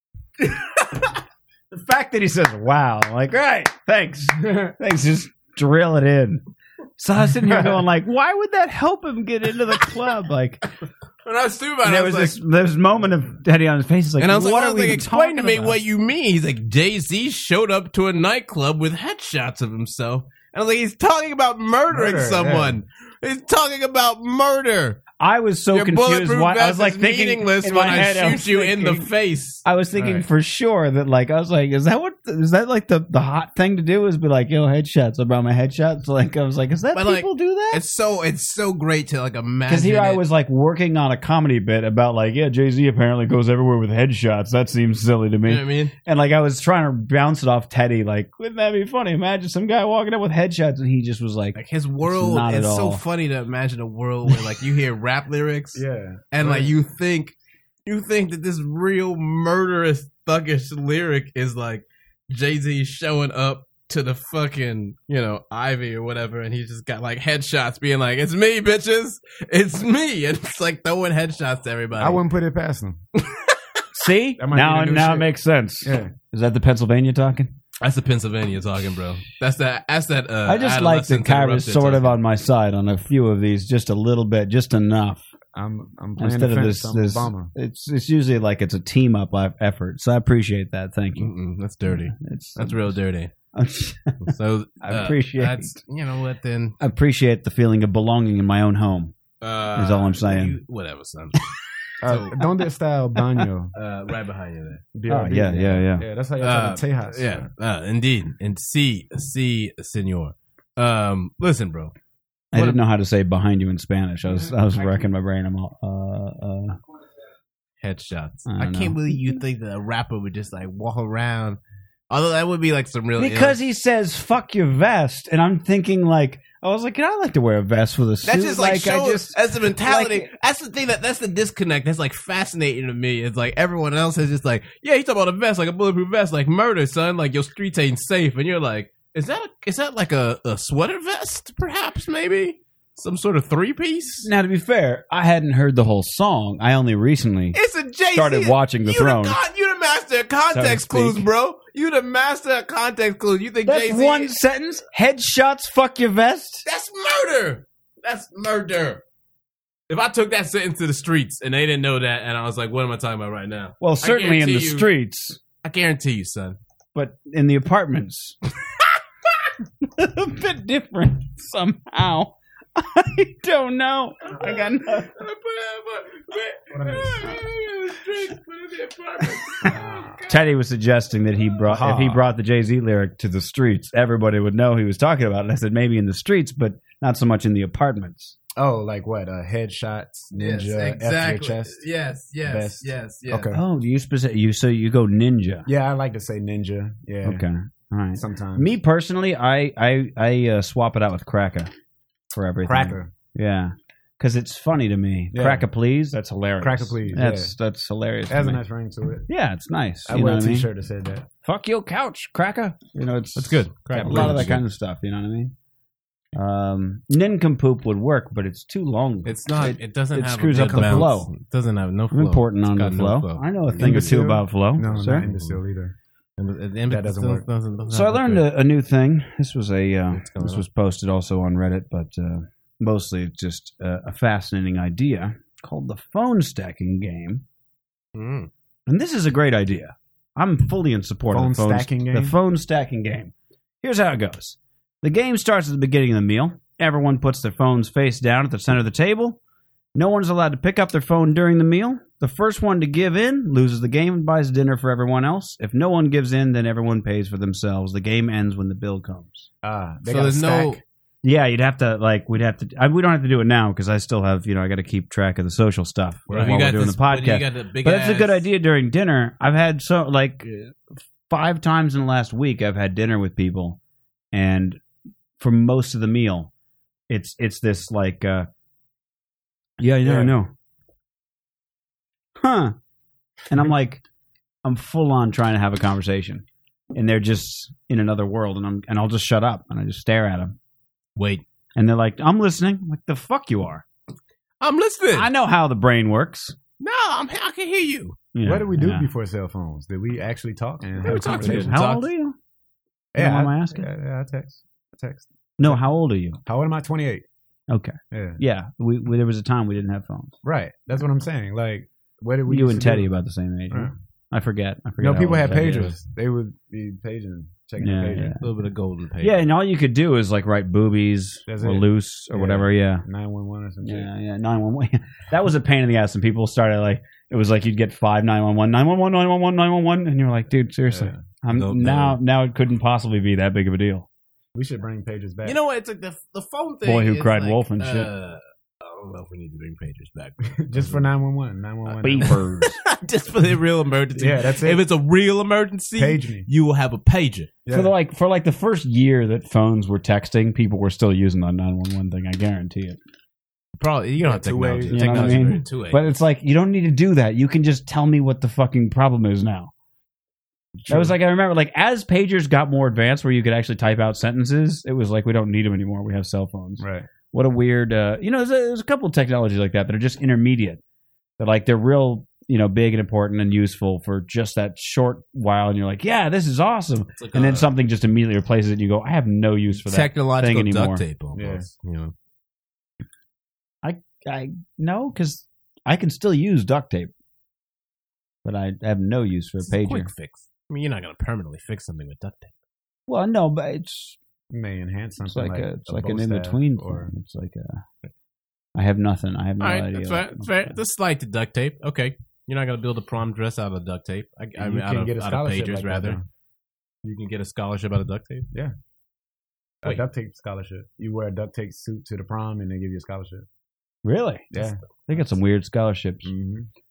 the fact that he says "Wow," I'm like, all right, thanks, thanks, just drill it in. So I was sitting here going like, why would that help him get into the club? Like, When I was thinking about and it, I there was was like, this there was this moment of Teddy on his face. He's like, and I was what like, are I was we like even explain to talking me about?" what you mean. He's like, Jay Z showed up to a nightclub with headshots of himself. And I was like, he's talking about murdering Murder, yeah. someone. He's talking about murder. I was so Your confused. bulletproof Why, vest I was like is thinking meaningless in when my I head, shoot was you in the thinking- face. I was thinking Right. for sure that like I was like, is that what is that like the the hot thing to do is be like, yo, headshots. I brought my headshots. Like I was like, is that But, like, people do that? It's so it's so great to like imagine. Because here I it. was like working on a comedy bit about like, yeah, Jay Z apparently goes everywhere with headshots. That seems silly to You me. know what I mean? And like I was trying to bounce it off Teddy. Like, wouldn't that be funny? Imagine some guy walking up with headshots, and he just was like, Like his world. not It's, at so all. funny to imagine a world where like you hear rap lyrics yeah. and like Right. you think you think that this real murderous thuggish lyric is like Jay Z showing up to the fucking you know Ivy or whatever, and he just got like headshots, being like, "It's me, bitches, it's me," and it's like throwing headshots to everybody. I wouldn't put it past them. "See, That might be now the new now it shit." makes sense." Yeah. Is that the Pennsylvania talking? that's the Pennsylvania talking, bro. That's that. That's that. Uh, I just like that adolescence Kyra's interrupted sort of talking. on my side on a few of these, just a little bit, just enough. I'm I'm playing Instead of this, defense. I'm this Obama. it's it's usually like it's a team up life effort. So I appreciate that. Thank you. Mm-mm, that's dirty. It's That's real dirty. So I uh, appreciate That's you know what then. I appreciate the feeling of belonging in my own home. Uh, all I'm saying. you- whatever, son. Uh, don't get style Bano. Uh, right behind you there. Oh, yeah, yeah, yeah. Yeah, that's how you Uh, talk to Tejas. Yeah, uh, indeed. And see, see, senor. Um, listen, bro. I What didn't a- know how to say behind you in Spanish. I was I was wrecking my brain. I'm all uh, uh, Headshots. I I, don't can't know. believe you think that a rapper would just like walk around. Although that would be like some real because he says "fuck your vest," and I'm thinking like I was like, I like to wear a vest with a suit. that's just like, I shows just that's the mentality. like- that's the thing that that's the disconnect. That's like fascinating to me. It's like everyone else is just like, yeah, you talking about a vest, like a bulletproof vest, like murder, son. Like your streets ain't safe, and you're like, is that is that like a, a sweater vest, perhaps, maybe some sort of three piece? now to be fair, I hadn't heard the whole song. I only recently It's a Jay started watching the you throne. The con- you the master of context So to clues, speak. bro. You the master of context clues. You think That's Jay Z? one sentence. Headshots. Fuck your vest. That's murder. That's murder. If I took that sentence to the streets and they didn't know that, and I was like, "What am I talking about right now?" Well, certainly in the guarantee you- streets, I guarantee you, son. but in the apartments, a bit different somehow. I don't know. I got no. Teddy was suggesting that he brought if he brought the Jay Z lyric to the streets, everybody would know he was talking about. it. And I said maybe in the streets, but not so much in the apartments. Oh, like what? Uh, headshots, ninja, F to your chest. Yes, yes, Vest. yes, yes. Okay. Oh, do you specific? You so you go ninja? Yeah, I like to say ninja. Yeah. Okay, all right. Sometimes. Me personally, I I I uh, swap it out with cracker for everything. Cracker. yeah, because it's funny to me. Yeah. Cracker, please. That's hilarious. Cracker please, That's that's hilarious. It has to a me. nice ring to it. yeah, it's nice. I you know wear a what I mean? t-shirt that said that. Fuck your couch, cracker. You know, it's That's good. a lot of that kind of stuff. You know what I mean? Um, nincompoop would work, but it's too long. It's not. It, doesn't. it have screws a up big the bounce. flow. It doesn't have no I'm flow. important on the got no flow. flow. I know a thing or two Imbecile? about flow. No, sir. not imbecile either. And the- the impact doesn't still work. doesn't- doesn't So I have that learned uh, good. a, a new thing. This was a uh, going this on? was posted also on Reddit, but uh, mostly it's just uh, a fascinating idea called the phone stacking game. Mm. And this is a great idea. I'm fully in support Phone of the phone stacking The game? phone stacking game. Here's how it goes. The game starts at the beginning of the meal. Everyone puts their phones face down at the center of the table. No one's allowed to pick up their phone during the meal. The first one to give in loses the game and buys dinner for everyone else. If no one gives in, then everyone pays for themselves. The game ends when the bill comes. Ah, they So got a there's no. stack. Yeah, you'd have to like we'd have to. I, we don't have to do it now because I still have you know I got to keep track of the social stuff Well, if while you we're got doing this- the podcast. You got the big But that's a good ass- idea during dinner. I've had so like uh, five times in the last week I've had dinner with people and for most of the meal it's it's this like uh Yeah, you never Yeah. know. Huh. And I'm Mm-hmm. like, I'm full on trying to have a conversation. And they're just in another world and I'm and I'll just shut up and I just stare at them. Wait, And they're like, I'm listening. I'm like, the fuck you are. I'm listening. I know how the brain works. no, I'm. I can hear you. Yeah, what did we do yeah. before cell phones? Did we actually talk and have we a talked to conversation? How old are you? Yeah, Am I I, asking? yeah, yeah, I text. I text. No, how old are you? How old am I? 28. Okay. Yeah. Yeah. We, we there was a time we didn't have phones. Right. That's what I'm saying. Like, what did we you used and to do? Teddy about the same age. Yeah. I forget. I forget. No, how people old had Teddy is. pagers. They would be paging, checking Yeah, the pager. yeah. A little bit of golden paper. Yeah, and all you could do is like write boobies That's or it. loose or Yeah. whatever. Yeah. 911 or something. Yeah, yeah, nine one one. That was a pain in the ass, and people started like it was like you'd get five nine one one nine one one nine one one nine one one, and you're like, dude, seriously, I'm No, now now it couldn't possibly be that big of a deal. We should bring pagers back. You know what? It's like the the phone thing. Boy Who is Cried like, Wolf and uh, shit. I don't know if we need to bring pagers back. just for 911. 911. Beepers. Just for the real emergency. Yeah, that's If it. it's a real emergency, Page me. you will have a pager. Yeah. For the, like for like the first year that phones were texting, people were still using the nine one one thing. I guarantee it. Probably you don't have Two technology. you ways, know what I technology mean? two way. But it's like you don't need to do that. You can just tell me what the fucking problem is now. That was like I remember, like as pagers got more advanced, where you could actually type out sentences. It was like we don't need them anymore. We have cell phones. Right. what a weird uh, you know there's a, there's a couple of technologies like that that are just intermediate they're like they're real you know big and important and useful for just that short while and you're like yeah this is awesome It's like and then a something just immediately replaces it and you go i have no use for that technological thing anymore. duct tape. Almost, You know. i no because i can still use duct tape but i have no use for a It's a pager quick fix. I mean, you're not going to permanently fix something with duct tape. well no but it's You may enhance it's something. like, a it's like bow an staff in-between Or, thing it's like a i have nothing i have no All right, idea that's fair. That's fair. This slide to duct tape. Okay, you're not going to build a prom dress out of duct tape. I, I You mean, out can of, get a out of scholarship pagers like that rather. now. you can get a scholarship out of duct tape. a Wait. duct tape scholarship. You wear a duct tape suit to the prom and they give you a scholarship. really Yeah. they got some weird scholarships Mm-hmm.